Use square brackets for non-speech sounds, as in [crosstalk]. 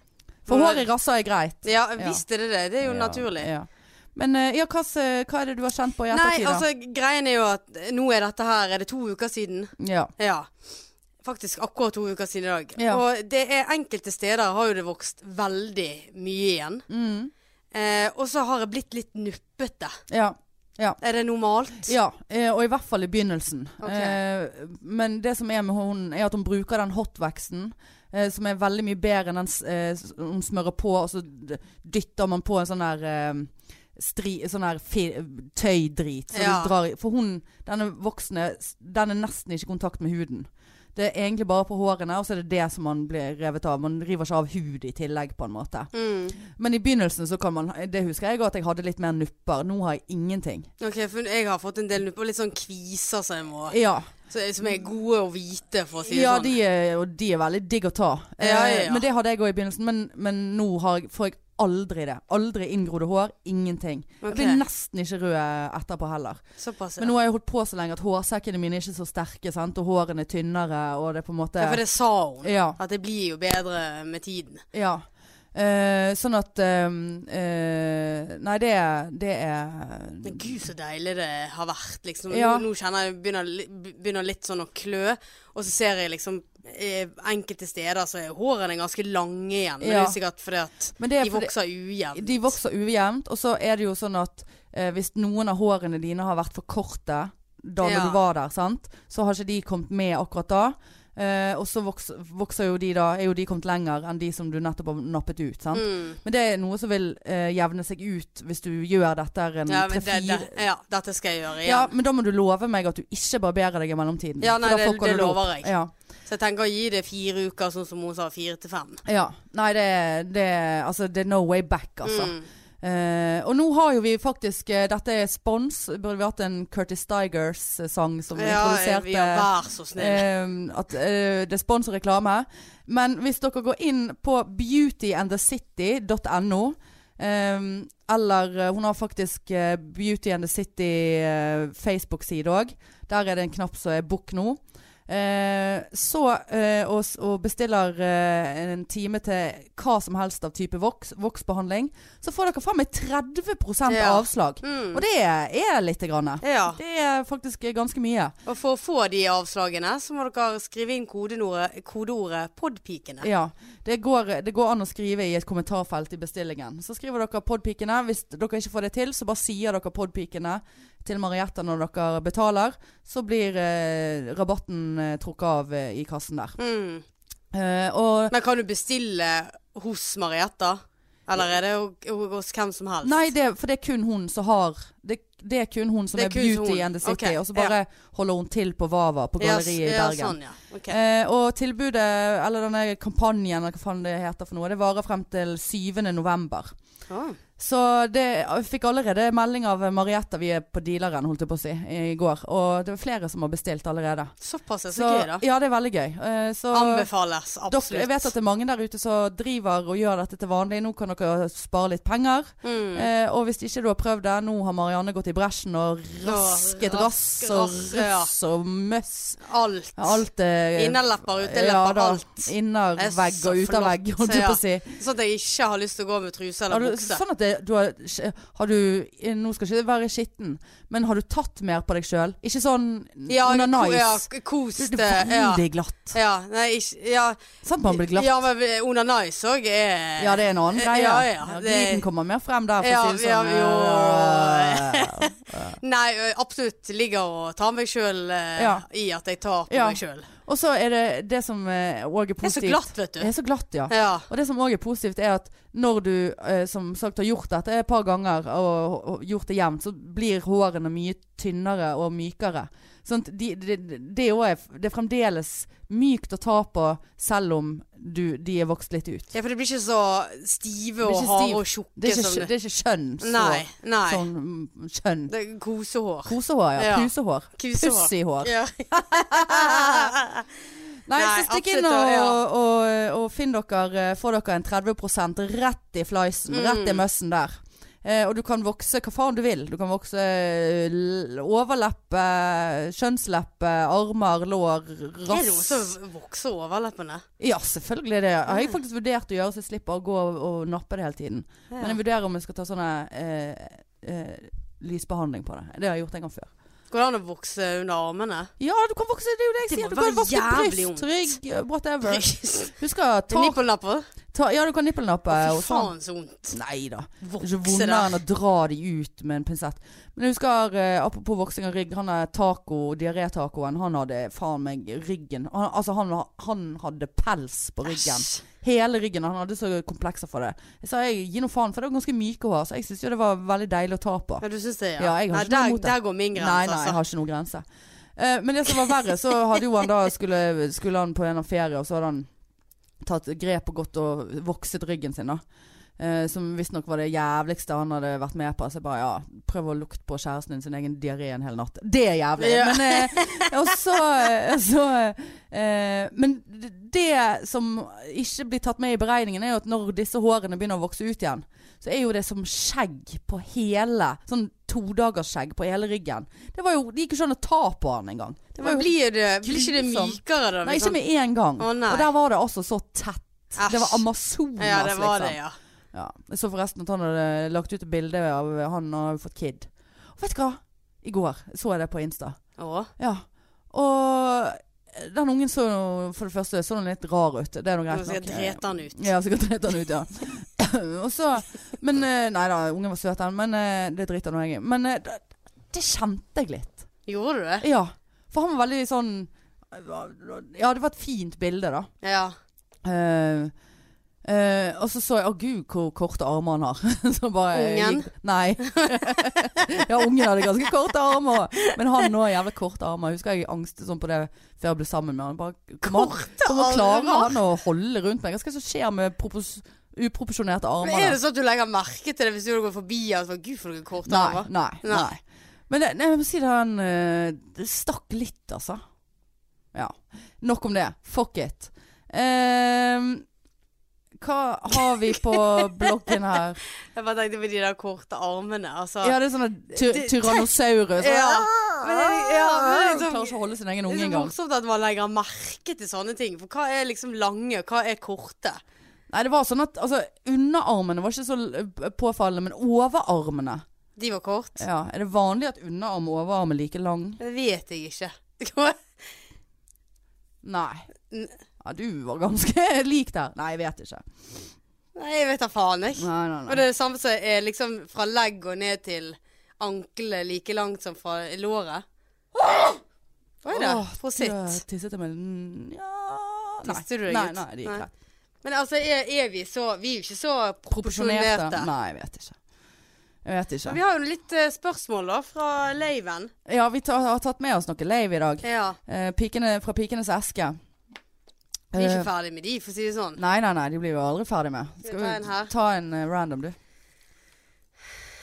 For hår i rassa er greit. Ja, visste det det. Det er jo Ja, naturlig. Ja. Men eh, ja, hva, s- hva er det du har kjent på Nei, i ettertid? da? altså, greien er jo at nå er dette her Er det to uker siden? ja. Ja. Faktisk akkurat to uker siden i dag. Ja. Og det er enkelte steder har jo det vokst veldig mye igjen. Mm. Eh, og så har jeg blitt litt nuppete. ja. Er det normalt? Ja, eh, og i hvert fall i begynnelsen. Ok. Eh, men det som er med hun, er at hun bruker den hotvexen, eh, som er veldig mye bedre enn den s- eh, s- hun smører på, og så d- dytter man på en sånn der eh, stri, sånn der fi, tøydrit. Så Ja. du drar, i- for hun, denne voksne, s- den er nesten ikke i kontakt med huden. Det er egentlig bare på hårene, og så er det det som man blir revet av. Man river ikke av hud i tillegg, på en måte. Mm. Men i begynnelsen så kan man Det husker jeg at jeg hadde litt mer nupper. Nå har jeg ingenting. Ok, for jeg har fått en del nupper. Litt sånn kviser som jeg må Ja. så, Som er gode å vite, for å si det Ja, sånn. de er, og de er veldig digg å ta. Eh, Ja, ja, ja. Men det hadde jeg òg i begynnelsen. Men, men nå har jeg, får jeg aldri det. Aldri inngrodde hår. Ingenting. Ok. Jeg blir nesten ikke rød etterpå heller. Såpass, ja. Men nå har jeg holdt på så lenge at hårsekkene mine er ikke så sterke, sant? og hårene er tynnere, og det er på en måte ja, for det sa hun. Ja. At det blir jo bedre med tiden. ja. Eh, sånn at eh, eh, Nei, det, det er Men gud, så deilig det har vært, liksom. Ja. Nå, nå kjenner jeg begynner, li- begynner litt sånn å klø, og så ser jeg liksom eh, enkelte steder så er hårene ganske lange igjen. Men det Ja. er jo sikkert fordi at Men det er de fordi- vokser ujevnt. De vokser ujevnt, og så er det jo sånn at eh, hvis noen av hårene dine har vært for korte da når Ja. du var der, sant? så har ikke de kommet med akkurat da. Eh, og så vokser, vokser jo de da Er jo de kommet lenger enn de som du nettopp har nappet ut. Sant? Mm. Men det er noe som vil eh, jevne seg ut hvis du gjør dette her en Ja, men det, tre-fire det, ja, dette skal jeg gjøre ja, igjen. men da må du love meg at du ikke barberer deg i mellomtiden. Ja, for nei, da det- fucker det du opp. lover jeg. Ja. Så jeg tenker å gi det fire uker, sånn som hun sa, fire til fem. ja. Nei, det, det, altså, det er no way back, altså. Mm. Eh, og nå har jo vi faktisk eh, Dette er spons. Burde vi hatt en Curtis Stigers-sang som vi Ja, eh, vi har introduserte? vær så snill. eh, at eh, det er spons og reklame. Men hvis dere går inn på beautyandthecity.no eh, Eller eh, hun har faktisk eh, Beauty and the City eh, Facebook-side òg. Der er det en knapp som er book nå. Eh, så eh, og, s- og bestiller eh, en time til hva som helst av type voks, voksbehandling, så får dere faen meg 30 Ja. avslag. Mm. Og det er lite grann. Ja. Det er faktisk ganske mye. Og for å få de avslagene, så må dere skrive inn kodeordet, kodeordet 'podpikene'. Ja. Det går, det går an å skrive i et kommentarfelt i bestillingen. Så skriver dere 'Podpikene'. Hvis dere ikke får det til, så bare sier dere 'Podpikene' til Marietta når dere betaler. Så blir eh, rabatten eh, trukket av eh, i kassen der. Mm. Eh, og Men kan du bestille hos Marietta? Eller er det ho- ho- hos hvem som helst? Nei, det, for det er kun hun som har Det, det er kun hun som Det er er, kun beauty hun. and the city. Ok, Og så bare holder hun til på Vava, på Ja, galleriet s- i Bergen. Ja, sånn, ja. Ok. Eh, og tilbudet, eller denne kampanjen, eller hva faen det heter for noe, det varer frem til 7. november. Ah. Så det, jeg fikk allerede melding av Marietta, vi er på dealeren, holdt jeg på å si, i går. Og det var flere som har bestilt allerede. Såpass er så, Så, gøy, da. ja, det er veldig gøy. Eh, så Anbefales absolutt. dere, jeg vet at det er mange der ute som driver og gjør dette til vanlig. Nå kan dere spare litt penger. mm. Eh, og hvis ikke du har prøvd det, nå har Marianne gått i bresjen og rasket Ja, rass rask- og rass, ja. russ og møss. Alt. Ja, Alt eh, Innerlepper, ja, utelepper, da. alt. Det er Innervegg så og utervegg, flott, holdt jeg ja. på å si. Sånn at jeg ikke har lyst til å gå med truse Har eller du, bukse. sånn at det, du har, har du eh, Nå skal ikke det være skitten, men har du tatt mer på deg sjøl? Ikke sånn Ja, under ko- nice. ja, Du kost er eh, ja. veldig glatt. ja. Nei, ikke Ja, Sant man blir glatt? ja men under nice òg er Ja, det er en annen Eh, greie. ja, ja, det- Gliden kommer mer frem der, for Ja, å si det ja, sånn. jo. Eh, Nei, ø, absolutt. Ligger og tar meg sjøl eh, Ja. i at jeg tar på Ja. meg sjøl. Og så er det det som eh, òg er Det er så positivt. glatt, vet du. Jeg er så glatt, ja. Ja. Og det som òg er positivt, er at når du eh, som sagt har gjort dette et par ganger, og, og gjort det jevnt, så blir hårene mye tynnere og mykere. Sånn, at de, de, de, det, er jo er, det er fremdeles mykt å ta på selv om du, de er vokst litt ut. ja, for det blir ikke så stive Det blir og ikke stiv. harde og tjukke Det er ikke, som det er ikke kjønn. Så, Nei. nei. Sånn mm, kjønn. Det er kosehår. Kosehår, ja. Ja. Pusehår. Kusehår. Pussyhår. Ja. [laughs] Nei, Nei, så stikk inn og, absolutt, ja. og, og, finn dere eh, Få dere en 30 rett i fleisen, rett i Mm. møssen der. Eh, og du kan vokse hva faen du vil. Du kan vokse eh, l- overleppe, kjønnsleppe, armer, lår, Er det noe som rass. vokser overleppene? Ja, selvfølgelig er det. Jeg Mm. har faktisk vurdert å gjøre så jeg slipper å gå og, og nappe det hele tiden. Men jeg vurderer om jeg skal ta sånne eh, eh, lysbehandling på det. Det har jeg gjort en gang før. Går det an å vokse under [laughs] armene? Ja, du kan vokse, det er jo det jeg Det må sier. Du være kan vokse jævlig bryst, vondt. rygg, whatever. Bryst. Du skal ta, Nippelnapper? ta Ja, du kan nippelnappe Fy og sånn. faen så vondt. Nei da. Det er ikke Vokse vondere der. enn å dra de ut med en pinsett. Men jeg husker, eh, apropos voksing av rygg, han er taco, diaré-tacoen, han hadde faen meg ryggen han, Altså, han, han hadde pels på ryggen. Æsj. Hele ryggen. Han hadde så komplekser for det. Jeg sa jeg gi nå faen, for det var ganske myke hår, så jeg syns jo det var veldig deilig å ta på. Ja, du syns det, ja? Ja, jeg har nei, ikke noe der, imot det. der går min grense, altså. Nei, nei, jeg har ikke noen grense. Eh, men det som var verre, så hadde jo han da skulle, skulle han på en av ferie, og så hadde han tatt grep og gått og vokset ryggen sin, da. Eh, som visstnok var det jævligste han hadde vært med på. Så jeg bare ja, prøv å lukte på kjæresten din sin egen diaré en hel natt. Det er jævlig. Ja. Men, eh, og så, så eh, Men det som ikke blir tatt med i beregningen, er jo at når disse hårene begynner å vokse ut igjen, så er jo det som skjegg på hele Sånn todagersskjegg på hele ryggen. Det, var jo, det gikk jo ikke an å ta på han engang. Det Men var jo blir, det, blir ikke det grusomt. mykere da? liksom? liksom. Nei, ikke med en gang. Å, nei. og der var det altså så tett. Det var Amazonas, Ja, det var liksom. det, ja. Ja. Jeg så forresten at han hadde lagt ut et bilde av han har jo fått kid. Og vet du hva? I går så jeg det på Insta. Å, Ja. Og den ungen så jo- for det første så den litt rar ut. Det er noe nå greit. skal jeg nok. drete han ut. Ja, så kan jeg drete han ut, ja. [coughs] og så Men eh, Nei da, ungen var søt, han. Men eh, det driter nå jeg i. Men eh, da- det kjente jeg litt. Gjorde du det? Ja. For han var veldig sånn Ja, det var et fint bilde, da. Ja. Eh, eh, og så så jeg Å gud, hvor korte armer han har. [laughs] så bare, Ungen? Gikk, nei. [laughs] ja, ungen hadde ganske korte armer. Men han nå har jævlig korte armer. Husker jeg angstet sånn på det før jeg ble sammen med han. Bare, Korte Kommer klarer armer? han å holde rundt meg? Hva skal jeg så skjer med propos uproporsjonerte Men armer? er da? det sånn at du legger merke til det hvis du går forbi og så bare, Gud, for noen korte Nei, armer. nei, Nei. nei. Men det, nei, jeg må si det, han eh, det stakk litt, altså. Ja. Nok om det. Fuck it. Ehm, hva har vi på bloggen [laughs] her? Jeg bare tenkte på de der korte armene. Altså Ja, det er sånne ty Det- tyrannosaurus. [laughs] Ja. Men jeg- ja, men liksom- Hun ah, klarer ikke å holde sin egen Det er unge så engang. morsomt at man legger merke til sånne ting. For hva er liksom lange, hva er korte? Nei, det var sånn at altså, underarmene var ikke så eh, påfallende, men overarmene De var kort. Ja, Er det vanlig at underarm og overarm er like lang? Det vet jeg ikke. [laughs] Nei. N- Ja, du var ganske [laughs] lik der. Nei, jeg vet ikke. Nei, jeg vet da faen, jeg. Nei, nei, Og det er det samme som er liksom fra legg og ned til ankelet like langt som fra låret. Hva er det? Åh, Prosit. død, Tisset jeg med den Ja nei. Tisset du deg nei, ut? nei, det gikk Nei. greit. Men altså, er, er vi så Vi er jo ikke så Proporsjonerte? proporsjonerte. Nei, jeg vet ikke. Jeg vet Men ikke. Vi har jo litt eh, spørsmål, da, fra Leiven. Ja, vi tar, har tatt med oss noe leiv i dag. Ja. Eh, pikene, fra Pikenes eske. Vi er Eh, ikke ferdig med de, for å si det sånn. Nei, nei, nei, de blir vi aldri ferdig med. Skal vi ta en her? ta en eh, random, du?